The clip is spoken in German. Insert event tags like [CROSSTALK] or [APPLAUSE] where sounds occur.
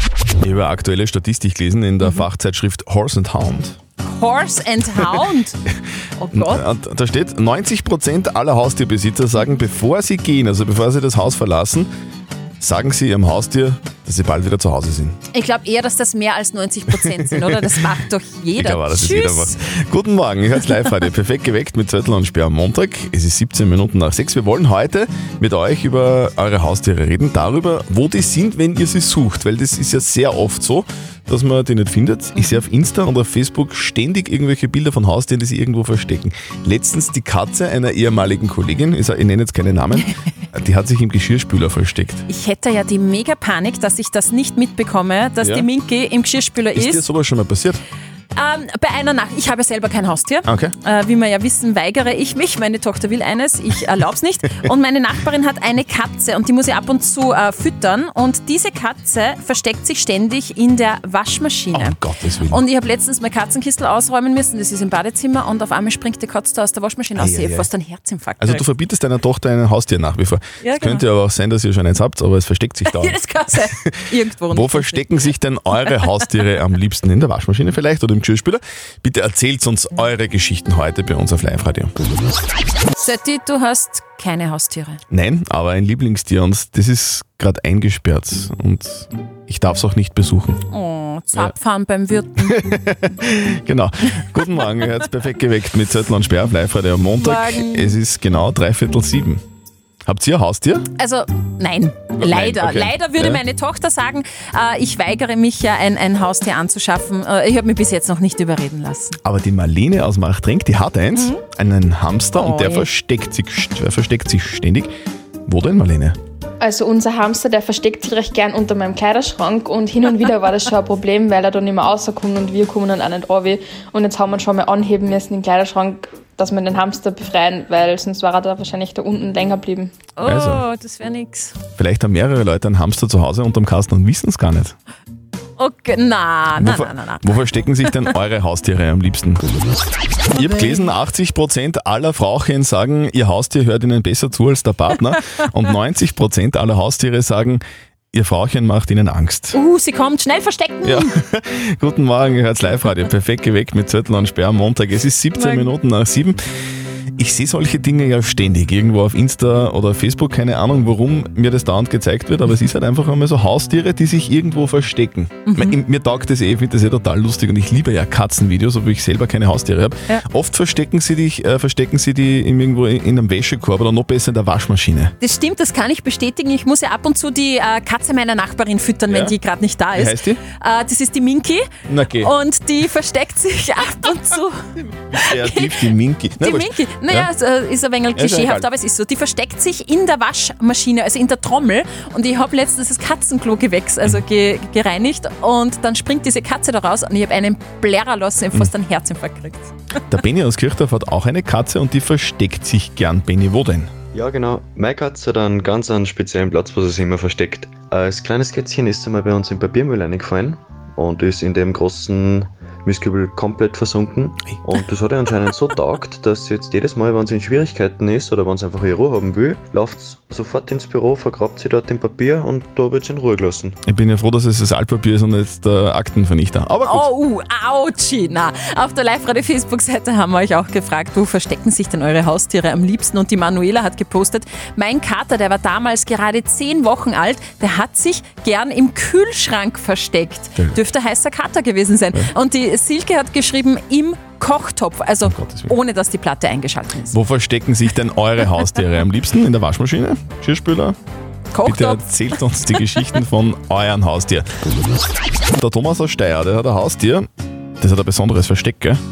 Ich habe eine aktuelle Statistik gelesen in der Fachzeitschrift Horse and Hound. Horse and [LAUGHS] Hound. Oh Gott. Und da steht, 90% aller Haustierbesitzer sagen, bevor sie gehen, also bevor sie das Haus verlassen, sagen sie ihrem Haustier, dass sie bald wieder zu Hause sind. Ich glaube eher, dass das mehr als 90 Prozent sind, oder? Das macht doch [LAUGHS] jeder. Ich glaube, auch, dass es Tschüss. jeder macht. Guten Morgen, ihr hört live [LAUGHS] heute. Perfekt geweckt mit Zettel und Sperr am Montag. Es ist 17 Minuten nach 6. Wir wollen heute mit euch über eure Haustiere reden, darüber, wo die sind, wenn ihr sie sucht. Weil das ist ja sehr oft so, dass man die nicht findet. Ich sehe auf Insta und auf Facebook ständig irgendwelche Bilder von Haustieren, die sie irgendwo verstecken. Letztens die Katze einer ehemaligen Kollegin, ich sag- ich nenne jetzt keinen [LAUGHS] Namen, die hat sich im Geschirrspüler versteckt. Ich hätte ja die mega Panik, dass ich das nicht mitbekomme, dass Ja. die Minky im Geschirrspüler Ist ist. dir sowas schon mal passiert? Ähm, bei einer Nacht. Ich habe selber kein Haustier. Okay. Äh, wie wir ja wissen, weigere ich mich. Meine Tochter will eines, ich erlaube [LAUGHS] es nicht. Und meine Nachbarin hat eine Katze und die muss ich ab und zu äh, füttern. Und diese Katze versteckt sich ständig in der Waschmaschine. Um Gottes Willen. Und ich habe letztens mein Katzenkistel ausräumen müssen, das ist im Badezimmer und auf einmal springt die Katze da aus der Waschmaschine raus. Ich Eieiei. habe fast einen Herzinfarkt. Also du gekriegt. verbietest deiner Tochter ein Haustier nach wie vor. Ja, es genau. könnte aber auch sein, dass ihr schon eins habt, aber es versteckt sich [LAUGHS] da. ja, das kann [LAUGHS] sein. Irgendwo. Wo verstecken sich denn eure Haustiere am liebsten? In der Waschmaschine vielleicht oder im Geschirrspüler? Bitte erzählt uns eure Geschichten heute bei uns auf Live-Radio. Sötti, du hast keine Haustiere. Nein, aber ein Lieblingstier und das ist gerade eingesperrt und ich darf es auch nicht besuchen. Oh, Zapfahren beim Wirten. Genau. Guten Morgen, ihr hört's perfekt geweckt mit Zettel und Sperr auf Live-Radio am Montag. Morgen. Es ist genau dreiviertel sieben. Habt ihr ein Haustier? Also, nein. Leider. okay. Leider würde Ja. meine Tochter sagen, äh, ich weigere mich ja, ein, ein Haustier anzuschaffen. Äh, ich habe mich bis jetzt noch nicht überreden lassen. Aber die Marlene aus Machtrenk, die hat eins, einen Hamster Oh und der je. versteckt, sich, der versteckt sich ständig. Wo denn, Marlene? Also unser Hamster, der versteckt sich recht gern unter meinem Kleiderschrank und hin und wieder war das schon ein Problem, weil er dann immer rauskommt und wir kommen dann auch nicht an. Und jetzt haben wir ihn schon mal anheben müssen den Kleiderschrank, dass wir den Hamster befreien, weil sonst war er da wahrscheinlich da unten länger geblieben. Oh, Also. das wäre nix. Vielleicht haben mehrere Leute einen Hamster zu Hause unterm Kasten und wissen es gar nicht. Okay, na, Wo, na, ver- na, na, na. wo verstecken sich denn eure Haustiere am liebsten? Ihr habt gelesen, 80% aller Frauchen sagen, ihr Haustier hört ihnen besser zu als der Partner. und 90% aller Haustiere sagen, ihr Frauchen macht ihnen Angst. Uh, sie kommt, schnell verstecken. Ja. Guten Morgen, ihr hört's Live-Radio. Perfekt geweckt mit Zettel und Sperr am Montag. Es ist 17 Morgen. Minuten nach 7. Ich sehe solche Dinge ja ständig, irgendwo auf Insta oder Facebook, keine Ahnung, warum mir das dauernd gezeigt wird, aber es ist halt einfach einmal so Haustiere, die sich irgendwo verstecken. Mir, mir taugt das eh, ich finde das eh total lustig und ich liebe ja Katzenvideos, obwohl ich selber keine Haustiere habe. Ja. Oft verstecken sie, dich, äh, verstecken sie die im- irgendwo in in einem Wäschekorb oder noch besser in der Waschmaschine. Das stimmt, das kann ich bestätigen. Ich muss ja ab und zu die äh, Katze meiner Nachbarin füttern, Ja. wenn die gerade nicht da Wie ist. heißt die? Äh, das ist die Minky. Na geh. Und die versteckt sich ab und zu. Kreativ, die Minki. Na, die wurscht. Minky, naja, es, äh, ist ein wenig Ja, ist ja klischeehaft, egal. aber es ist so. Die versteckt sich in der Waschmaschine, also in der Trommel. Und ich habe letztens das Katzenklo gewächst, Mhm. also ge gereinigt. Und dann springt diese Katze da raus und ich habe einen Blärer lassen, ich hab Mhm. fast einen Herzinfarkt gekriegt. Der Benny aus Kirchdorf hat auch eine Katze und die versteckt sich gern. Benny, wo denn? Ja, genau. Meine Katze hat einen ganz einen speziellen Platz, wo sie sich immer versteckt. Als kleines Kätzchen ist sie mal bei uns im Papiermüll reingefallen und ist in dem großen Mistkübel komplett versunken. Und das hat ihr anscheinend so taugt, dass sie jetzt jedes Mal, wenn sie in Schwierigkeiten ist oder wenn sie einfach ihre Ruhe haben will, läuft sie sofort ins Büro, vergrabt sie dort im Papier und da wird sie in Ruhe gelassen. Ich bin ja froh, dass es das Altpapier ist und jetzt der Aktenvernichter. Aber gut. Oh, uh, autschi. Na, auf der Live-Radio-Facebook-Seite haben wir euch auch gefragt, wo verstecken sich denn eure Haustiere am liebsten? Und die Manuela hat gepostet, mein Kater, der war damals gerade zehn Wochen alt, der hat sich gern im Kühlschrank versteckt. Dürfte heißer Kater gewesen sein. Und die Silke hat geschrieben, im Kochtopf, also Um Gottes Willen. ohne dass die Platte eingeschaltet ist. Wo verstecken sich denn eure Haustiere? Am liebsten in der Waschmaschine? Geschirrspüler? Bitte Kochtopf, erzählt uns die Geschichten von euren Haustier. Der Thomas aus Steyr, der hat ein Haustier. Das hat ein besonderes Versteck, gell?